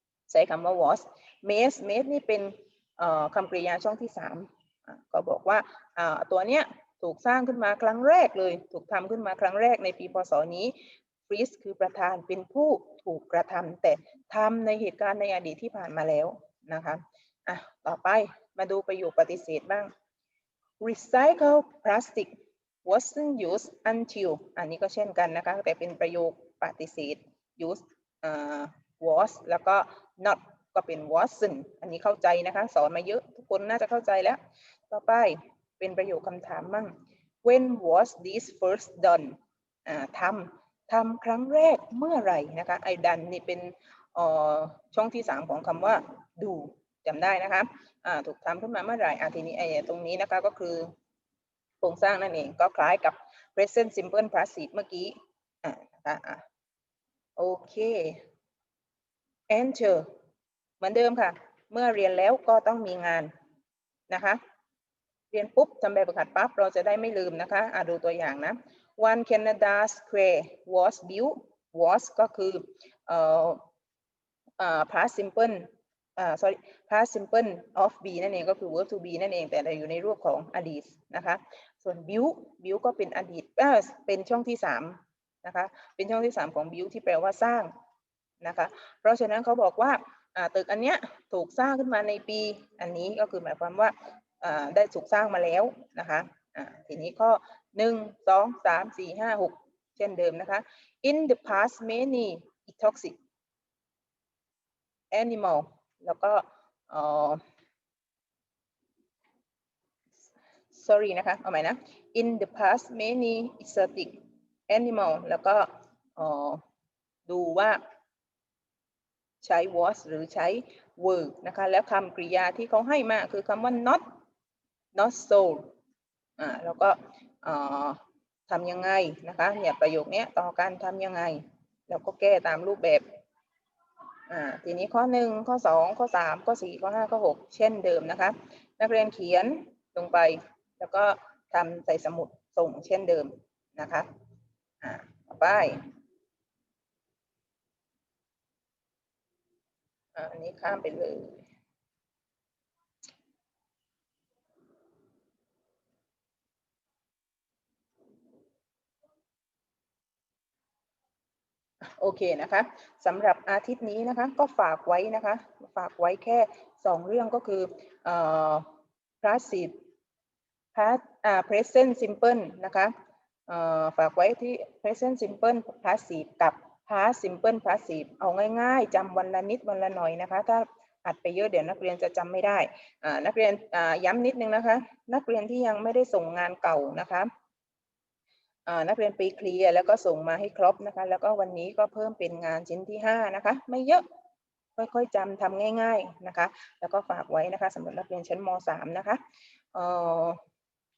ใช้คำว่า was made made นี่เป็น คำกริยาช่องที่สามก็บอกว่าตัวเนี้ยถูกสร้างขึ้นมาครั้งแรกเลย ถูกทำขึ้นมาครั้งแรกในปีพศนี้ priest คือประธานเป็นผู้ถูกกระทำแต่ทำในเหตุการณ์ในอดีตที่ผ่านมาแล้วนะคะอะต่อไปมาดูประโยคปฏิเสธบ้าง recycle plastic wasn't used until อันนี้ก็เช่นกันนะคะ แต่เป็นประโยคปฏิเสธ use อ่า was แล้วก็ not ก็เป็น wasn't อันนี้เข้าใจนะคะ สอนมาเยอะ ทุกคนน่าจะเข้าใจแล้ว ต่อไปเป็นประโยคคำถามมั่ง when was this first done อ่าทำทำครั้งแรกเมื่อไหร่นะคะไอ้ done นี่เป็นออช่องที่ 3 ของคำว่า do จำได้นะคะอ่าถูกทำขึ้นมาเมื่อไหร่อ่าทีนี้ไอ้ตรงนี้นะคะก็คือโครงสร้างนั่นเองก็คล้ายกับ present simple passive เมื่อกี้อ่านะคะอะโอเค enter มือนเดิมค่ะ เมื่อเรียนแล้วก็ต้องมีงานนะคะ เรียนปุ๊บทำแบบฝึกหัดปั๊บเราจะได้ไม่ลืมนะคะอะดูตัวอย่างนะ one Canada Square was built was ก็คือเอ่ออ่า past simple อ่า sorry past simple of be นั่นเองก็คือ verb to be นั่นเองแต่เราอยู่ในรูปของอดีตนะคะ ส่วน build build ก็เป็นอดีตเออเป็นช่องที่สามนะคะ เป็นช่องที่สามของ build ที่แปลว่าสร้างนะคะ เพราะฉะนั้นเขาบอกว่า ตึกอันเนี้ยถูกสร้างขึ้นมาในปี อันนี้ก็คือหมายความว่าได้ถูกสร้างมาแล้วนะคะทีนี้ข้อหนึ่งสองสามสี่ห้าหกเช่นเดิมนะคะ in the past many toxic animal แล้วก็ sorry นะคะ เอาใหม่นะ in the past many exotic animal แล้วก็ดูว่า ใช้ was หรือใช้ were นะคะ แล้วคำกริยาที่เขาให้มาคือคำว่า not not so อ่าแล้วก็ทำยังไงนะคะเนี่ยประโยคนี้ต่อการทำยังไง แล้วก็แก้ตามรูปแบบอ่าทีนี้ข้อหนึ่งข้อสองข้อสามข้อสี่ข้อห้าข้อหกเช่นเดิมนะคะ นักเรียนเขียนลงไป แล้วก็ทำใส่สมุดส่งเช่นเดิมนะคะอ่าต่อไป อันนี้ข้ามไปเลยโอเคนะคะสำหรับอาทิตย์นี้นะคะก็ฝากไว้นะคะฝากไว้แค่สองเรื่องก็คืออ่อ passive past อ่า present simple นะคะฝากไว้ที่ present simple passive กับ past simple passive เอาง่ายๆจำวันละนิดวันละหน่อยนะคะ ถ้าอัดไปเยอะเดี๋ยวนักเรียนจะจำไม่ได้นักเรียนย้ำนิดนึงนะคะ นักเรียนที่ยังไม่ได้ส่งงานเก่านะคะนักเรียนไปเคลียร์แล้วก็ส่งมาให้ครบนะคะ แล้วก็วันนี้ก็เพิ่มเป็นงานชิ้นที่ 5 นะคะ ไม่เยอะค่อยๆจำทำง่าย ๆนะคะ แล้วก็ฝากไว้นะคะสำหรับนักเรียนชั้นม .3 นะคะ